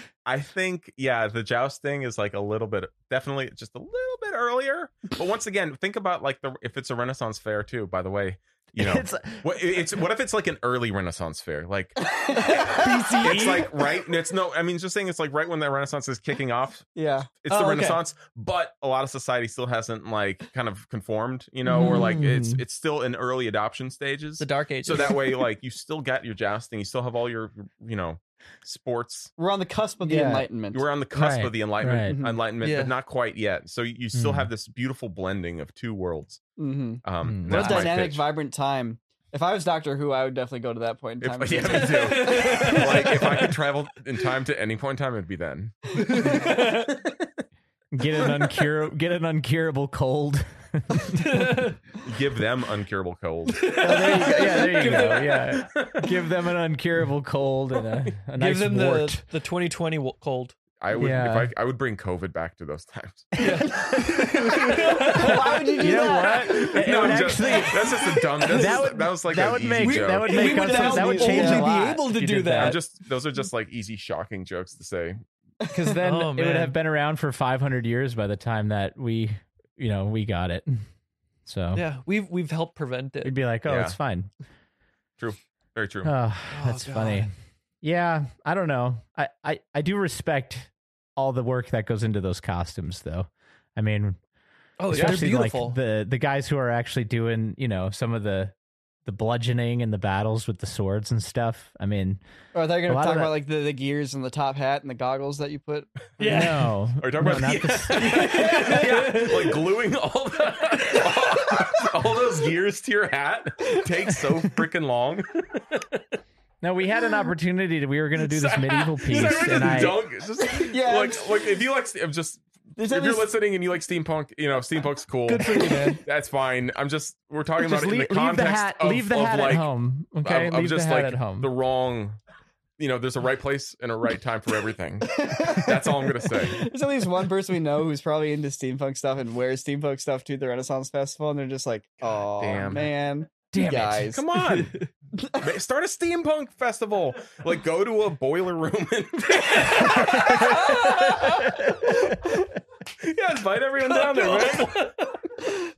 I think yeah, the joust thing is like a little bit definitely just a little bit earlier. But once again, think about like the if it's a Renaissance fair too, by the way, you know. It's- what it's what if it's like an early Renaissance fair? Like E? it's like right it's no I mean just saying it's like right when the Renaissance is kicking off. Yeah, It's Oh, the okay. Renaissance, but a lot of society still hasn't like kind of conformed, you know, or like it's Mm. it's still in early adoption stages. It's the Dark Ages. so that way like you still got your jousting, you still have all your you know sports We're on the cusp of the Yeah. Enlightenment. we're on the cusp Right, of the enlightenment, right. enlightenment, Yeah. but not quite yet. So you still Mm. have this beautiful blending of two worlds. hmm Um, Mm. and What a that's my dynamic, pitch. vibrant time. If I was Doctor Who, I would definitely go to that point in time. If, yeah, me too. like if I could travel in time to any point in time, it'd be then. Get an uncurable get an uncurable cold. Give them uncurable cold. Oh, there you go. Yeah, there you go. Yeah, give them an uncurable cold and a, a nice Give them wart. the, the 2020 wo- cold. I would. Yeah. Uh, If I, I would bring COVID back to those times. Why would you do You know that? what? It No, would I'm just- actually that's just a dumb. That's that that, would that was like that an would easy make joke. that would We make would us now that would change only a be lot able to if you do did that. I'm just. Those are just like easy shocking jokes to say. because then Oh, it would man. have been around for 500 years by the time that we you know we got it so Yeah, we've we've helped prevent we'd it. be like oh Yeah. it's fine Very true. oh, that's God. funny yeah i don't know I, I i do respect all the work that goes into those costumes though i mean Oh, yeah, they're especially like beautiful. the the guys who are actually doing you know some of the the bludgeoning and the battles with the swords and stuff i mean Or they're A going to lot talk of that- about like the, the gears and the top hat and the goggles that you put. no Are you talking no, about not the- yeah. like gluing all the all, those gears to your hat takes so freaking long. No, we had an opportunity to we were going to do this medieval piece, So we just and I don't- just- Yeah, like, like if you like, ste- I'm just. There's if at you're least- listening and you like steampunk, you know steampunk's cool. Good for you, man. That's fine. I'm just we're talking just about it in leave, the leave context the hat, of, leave the of, hat like, at home. Okay, of, of leave just the hat like at home. the wrong. You know, there's a right place and a right time for everything. That's all I'm gonna say. There's at least one person we know who's probably into steampunk stuff and wears steampunk stuff to the Renaissance Festival, and they're just like, "Oh damn. man, Damn it. guys, Come on. Ma- Start a steampunk festival. Like go to a boiler room and Yeah, invite everyone down there, man.